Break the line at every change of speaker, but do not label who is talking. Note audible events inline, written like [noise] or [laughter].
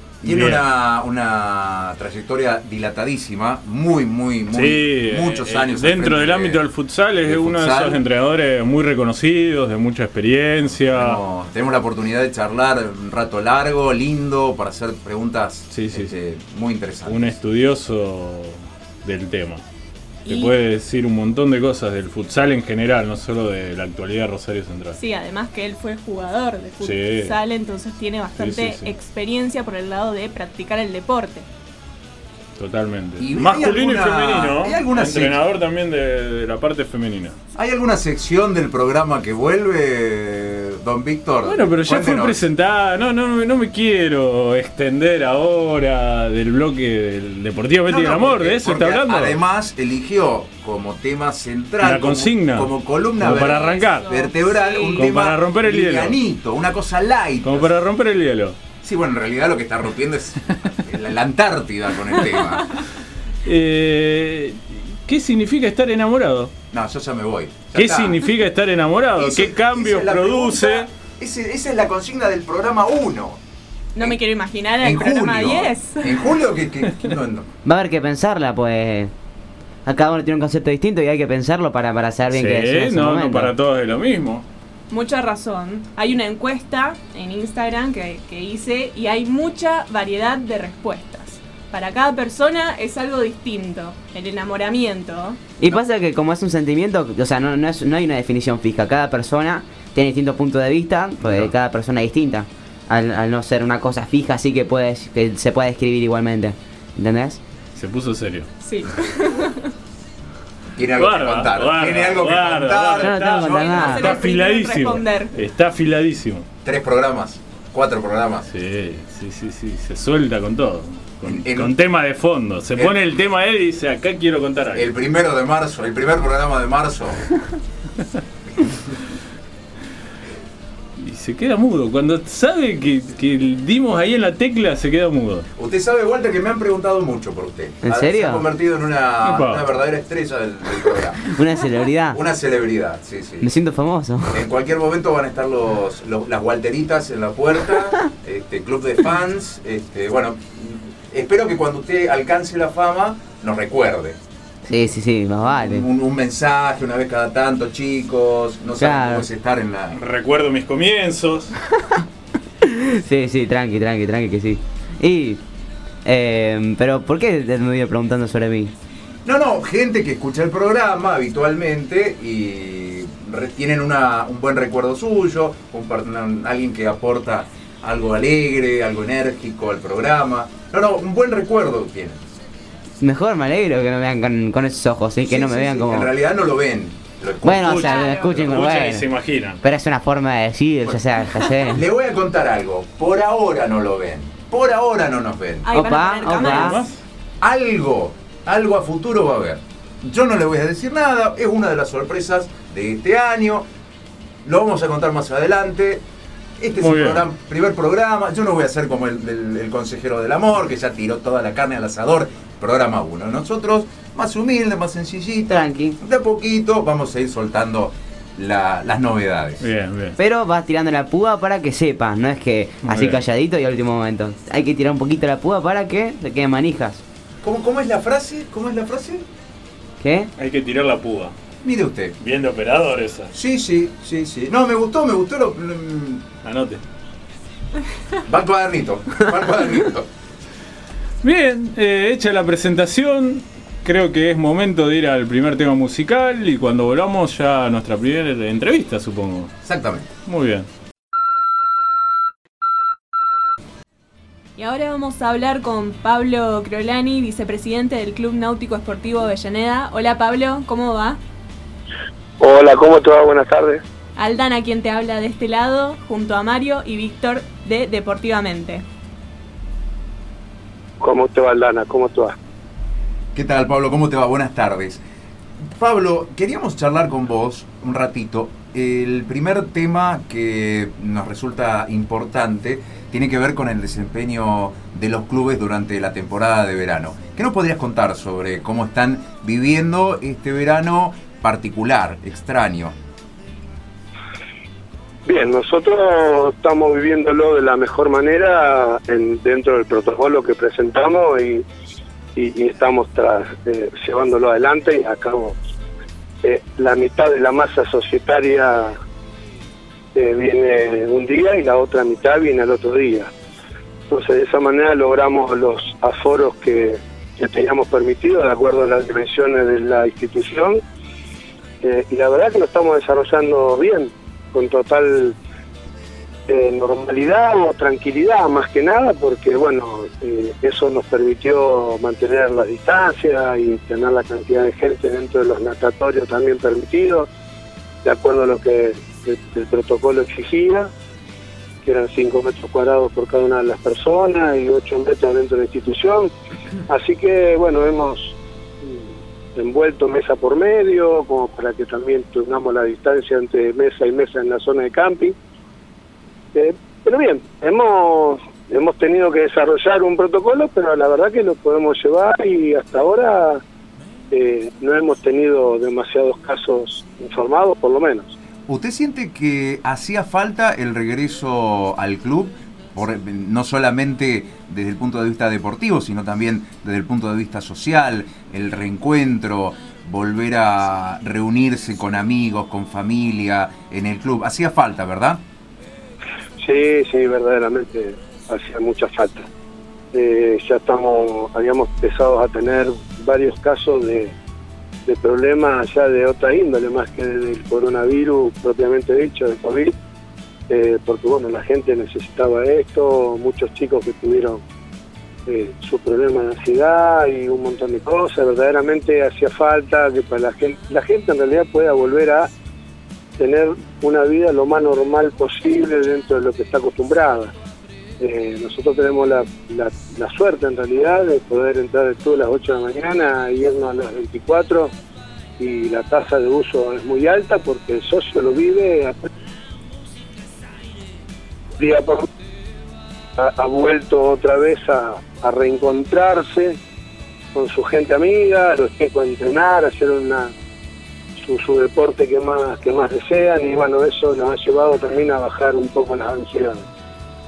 Tiene una, una trayectoria dilatadísima, muy, muy, muy,
Sí,
muchos
eh,
años.
Dentro del
de-
ámbito del futsal es uno de esos entrenadores muy reconocidos, de mucha experiencia.
Tenemos, tenemos la oportunidad de charlar un rato largo, lindo, para hacer preguntas
Sí, sí,
este, muy interesantes.
Un estudioso del tema. Te
Y-
puede decir un montón de cosas del futsal en general, no solo de la actualidad de Rosario Central.
Sí, además que él fue jugador de
Sí.
futsal, entonces tiene bastante
Sí, sí, sí.
experiencia por el lado de practicar el deporte.
Totalmente.
¿Y hay
Masculino
alguna-
y femenino.
hay alguna
Entrenador también de, de la parte femenina.
¿Hay alguna sección del programa que vuelve, don Víctor?
Bueno, pero ya fue presentada. No, no, no me quiero extender ahora del bloque del Deportivamente
No,
el
no,
amor.
porque-
¿De eso está hablando?
Además, eligió como tema central,
La consigna.
como, como columna
Como para arrancar.
vertebral,
Sí.
un
Como
tema
para romper el hielo.
livianito, una cosa light.
Como para romper el hielo.
Sí, bueno, en realidad lo que está rompiendo es la, la Antártida con el tema. [laughs]
Eh, ¿Qué significa estar enamorado?
No, yo ya me voy.
¿Qué
está.
significa estar enamorado?
Esa-
¿Qué
esa
cambios
es
produce?
pregunta, ese- esa es la consigna del programa 1.
No me quiero imaginar el
En
programa
julio.
10.
En julio que, que- que no, no.
Va a haber que pensarla, pues. A cada uno tiene un concepto distinto y hay que pensarlo para, para saber bien qué decir en
Sí, no, no para todos es lo mismo.
Mucha razón. Hay una encuesta en Instagram que, que hice y hay mucha variedad de respuestas. Para cada persona es algo distinto. El enamoramiento.
Y pasa que como es un sentimiento, o sea, no, no, es, no hay una definición fija. Cada persona tiene distintos puntos de vista, porque
Claro.
cada persona es distinta. Al, al no ser una cosa fija, así que, puedes, que se puede describir igualmente. ¿Entendés?
Se puso serio.
Sí.
Tiene algo
Guarda,
que contar.
guarda,
Tiene algo que
guarda,
contar.
Yo no tengo que contar
no
Está
primero en
afiladísimo. Está afiladísimo.
Tres programas, cuatro programas.
Sí, sí, sí, sí. Se suelta con todo. Con, tema de fondo. Se pone el tema él y dice, acá quiero contar algo.
El primero de marzo, el primer programa de marzo. [laughs]
Se queda mudo. Cuando sabe que, que dimos ahí en la tecla, se queda mudo.
Usted sabe, Walter, que me han preguntado mucho por usted.
¿En
Se
serio?
ha convertido en una, una verdadera estrella del, del programa. [laughs]
Una celebridad.
Una celebridad, sí, sí.
Me siento famoso.
En cualquier momento van a estar los, los- las Walteritas en la puerta, [laughs] este, club de fans. Este, bueno, espero que cuando usted alcance la fama nos recuerde.
Sí, sí, sí, más vale.
Un, un mensaje una vez cada tanto, chicos. No saben
Claro.
cómo es estar en la.
Recuerdo mis comienzos. [laughs]
Sí, sí, tranqui, tranqui, tranqui, que sí. Y. Eh, pero, ¿por qué te me viene preguntando sobre mí?
No, no, gente que escucha el programa habitualmente y re- tienen una- un buen recuerdo suyo, una- alguien que aporta algo alegre, algo enérgico al programa. No, no, un buen recuerdo tienen.
Mejor me alegro que me vean con, con esos ojos, ¿sí? que
Sí,
no me
sí,
vean
sí,
como.
En realidad no lo ven. lo escuchan.
Bueno, o sea, lo escuchen como.
Escuchan y
Bueno,
se imaginan.
pero es una forma de decir, ya sea, ya sé. [laughs]
Le voy a contar algo. Por ahora no lo ven. Por ahora no nos ven.
Ahí van a
Opa, opa.
Algo, algo a futuro va a haber. Yo no le voy a decir nada, es una de las sorpresas de este año. Lo vamos a contar más adelante. Este es
Muy bien.
programa- primer programa. Yo no voy a ser como el, el- el consejero del amor, que ya tiró toda la carne al asador. Programa 1. Nosotros, más humilde, más sencillita.
Tranqui.
De a poquito vamos a ir soltando la- las novedades.
Bien, bien.
Pero vas tirando la púa para que sepas, no es que
Muy
así
bien.
calladito y al último momento. Hay que tirar un poquito la púa para que se queden manijas.
¿Cómo, ¿Cómo es la frase? ¿Cómo es la frase?
¿Qué?
Hay que tirar la púa.
Mire usted.
Bien de operador esa.
Sí, sí, sí, sí. No, me gustó, me gustó. Lo, mm,
Anote.
va al cuadernito. Va al cuadernito. [laughs]
Bien, eh, hecha la presentación, creo que es momento de ir al primer tema musical y cuando volvamos ya a nuestra primera entrevista, supongo.
Exactamente.
Muy bien.
Y ahora vamos a hablar con Pablo Crolani, vicepresidente del Club Náutico Esportivo Avellaneda. Hola Pablo, ¿cómo va?
Hola, ¿cómo te va? Buenas tardes.
Aldana quien te habla de este lado, junto a Mario y Víctor de Deportivamente.
¿Cómo te va, Lana? ¿Cómo te va?
¿Qué tal, Pablo? ¿Cómo te va? Buenas tardes. Pablo, queríamos charlar con vos un ratito. El primer tema que nos resulta importante tiene que ver con el desempeño de los clubes durante la temporada de verano. ¿Qué nos podrías contar sobre cómo están viviendo este verano particular, extraño?
Bien, nosotros estamos viviéndolo de la mejor manera en- dentro del protocolo que presentamos y, estamos eh, llevándolo adelante y a. Eh, la mitad de la masa societaria eh, viene un día y la otra mitad viene al otro día. Entonces, de esa manera logramos los aforos que, que teníamos permitidos de acuerdo a las dimensiones de la institución y la verdad que lo estamos desarrollando bien, con total eh, normalidad o tranquilidad más que nada, porque bueno, eh, eso nos permitió mantener la distancia y tener la cantidad de gente dentro de los natatorios también permitidos, de acuerdo a lo que el, el protocolo exigía, que eran 5 metros cuadrados por cada una de las personas y 8 metros dentro de la institución. Así que bueno, hemos envuelto mesa por medio, como para que también tengamos la distancia entre mesa y mesa en la zona de camping. Eh, pero bien, hemos hemos tenido que desarrollar un protocolo, pero la verdad que lo podemos llevar y hasta ahora eh, no hemos tenido demasiados casos informados, por lo menos.
¿Usted siente que hacía falta el regreso al club? Por- no solamente desde el punto de vista deportivo, sino también desde el punto de vista social, el reencuentro, volver a reunirse con amigos, con familia, en el club. Hacía falta, ¿verdad?
Sí, sí, verdaderamente hacía mucha falta. Eh, ya estamos, habíamos empezado a tener varios casos de, de problemas ya de otra índole, más que del coronavirus propiamente dicho, de COVID, eh, porque bueno, la gente necesitaba esto, muchos chicos que tuvieron eh, su problema de ansiedad y un montón de cosas, verdaderamente hacía falta que para la gente, la gente en realidad pueda volver a tener una vida lo más normal posible dentro de lo que está acostumbrada. Eh, nosotros tenemos la, la- suerte en realidad de poder entrar del club a las 8 de la mañana irnos a las 24 y la tasa de uso es muy alta porque el socio lo vive a- ha, vuelto otra vez a, reencontrarse con su gente amiga, los chicos a entrenar, a hacer una, su, su deporte que más que más desean y bueno eso nos ha llevado también a bajar un poco las ansiedades.